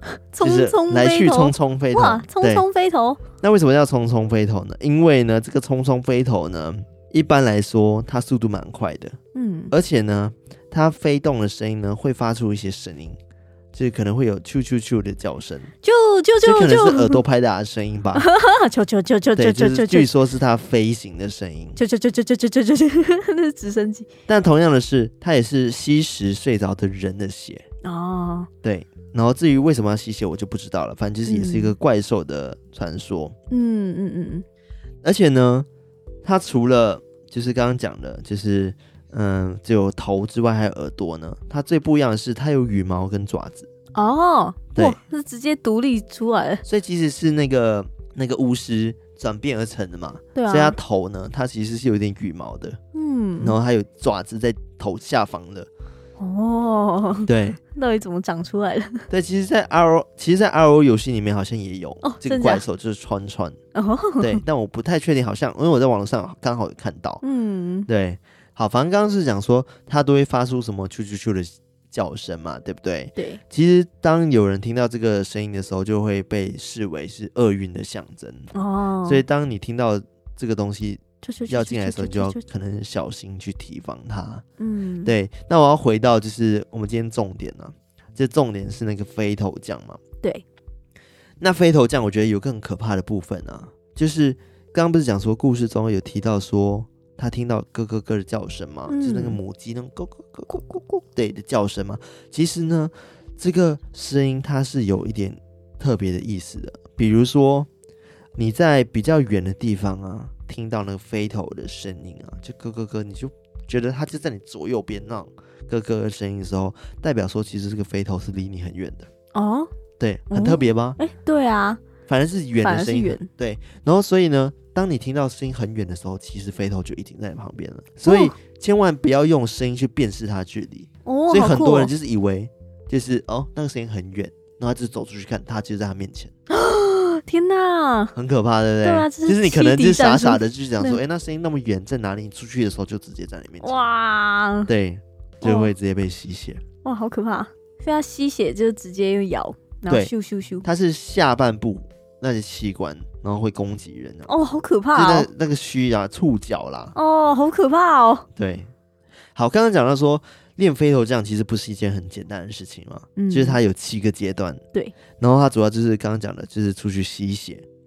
冲就是冲来去匆冲匆飞头。哇，冲对，冲飞头那为什么叫匆匆飞头呢？因为呢，这个匆匆飞头呢，一般来说它速度蛮快的，嗯而且呢，它飞动的声音呢会发出一些声音，就是可能会有“啾啾啾”的叫声，就就这可就能是耳就朵拍打的声音吧？啊就就就就就对，就就是就据就说是它飞行的声音。就就就就就就就就 那是直升机但同样的是，它也是吸食睡着的人的血。哦，对，然后至于为什么要吸血，我就不知道了。反正就是也是一个怪兽的传说。嗯嗯嗯嗯，而且呢，它除了就是刚刚讲的，就是嗯，只有头之外，还有耳朵呢。它最不一样的是，它有羽毛跟爪子，哦，对哇，是直接独立出来了，所以即使是那个那个巫师转变而成的嘛，对所以它啊，头呢，它其实是有一点羽毛的，嗯，然后还有爪子在头下方的。哦， 对到底怎么长出来的？对，其实，在 R O，其实，在 R O 游戏里面好像也有、哦这个真假怪兽，就是川川。哦， 对，但我不太确定，好像因为我在网络上刚好有看到。嗯，对，好，反正刚刚是讲说它都会发出什么“啾啾啾”的叫声嘛，对不对？对，其实当有人听到这个声音的时候，就会被视为是厄运的象征。哦，所以当你听到这个东西就就要进来的时候，你就要就可能小心去提防它。嗯，对，那我要回到就是我们今天重点呢、啊，这重点是那个飞头酱嘛。对，那飞头酱我觉得有更可怕的部分啊，就是刚刚不是讲说故事中有提到说他听到咯咯咯的叫声嘛，嗯就是那个母鸡那种咯咯咯咯咯咯对的叫声嘛。其实呢，这个声音它是有一点特别的意思的，比如说你在比较远的地方啊，听到那个飞头的声音啊，就咯咯咯，你就觉得它就在你左右边那种咯咯的声音的时候，代表说其实这个飞头是离你很远的，哦，对，很特别吧？哎，对啊，反而是远反的而声是音，远，对。然后所以呢，当你听到声音很远的时候，其实飞头就已经在你旁边了。所以哦千万不要用声音去辨识它的距离。哦，所以好很酷多哦人就是以为就是哦那个声音很远，然后他就走出去看，它就在他面前，天哪，很可怕，对不对？对啊这是就是你可能就是傻傻欺的就想说，对哎、那声音那么远在哪里？你出去的时候就直接在你面前，哇对，就会直接被吸血。哇，好可怕！非要吸血就直接用咬，然后对咻咻咻，它是下半部那些器官，然后会攻击人的，哦，好可就怕那哦，那个须啊、触角啦，哦，好可怕哦，对，好，刚刚讲到说练飞头酱其实不是一件很简单的事情嘛，嗯就是它有七个阶段。对，然后它主要就是刚刚讲的，就是出去吸血，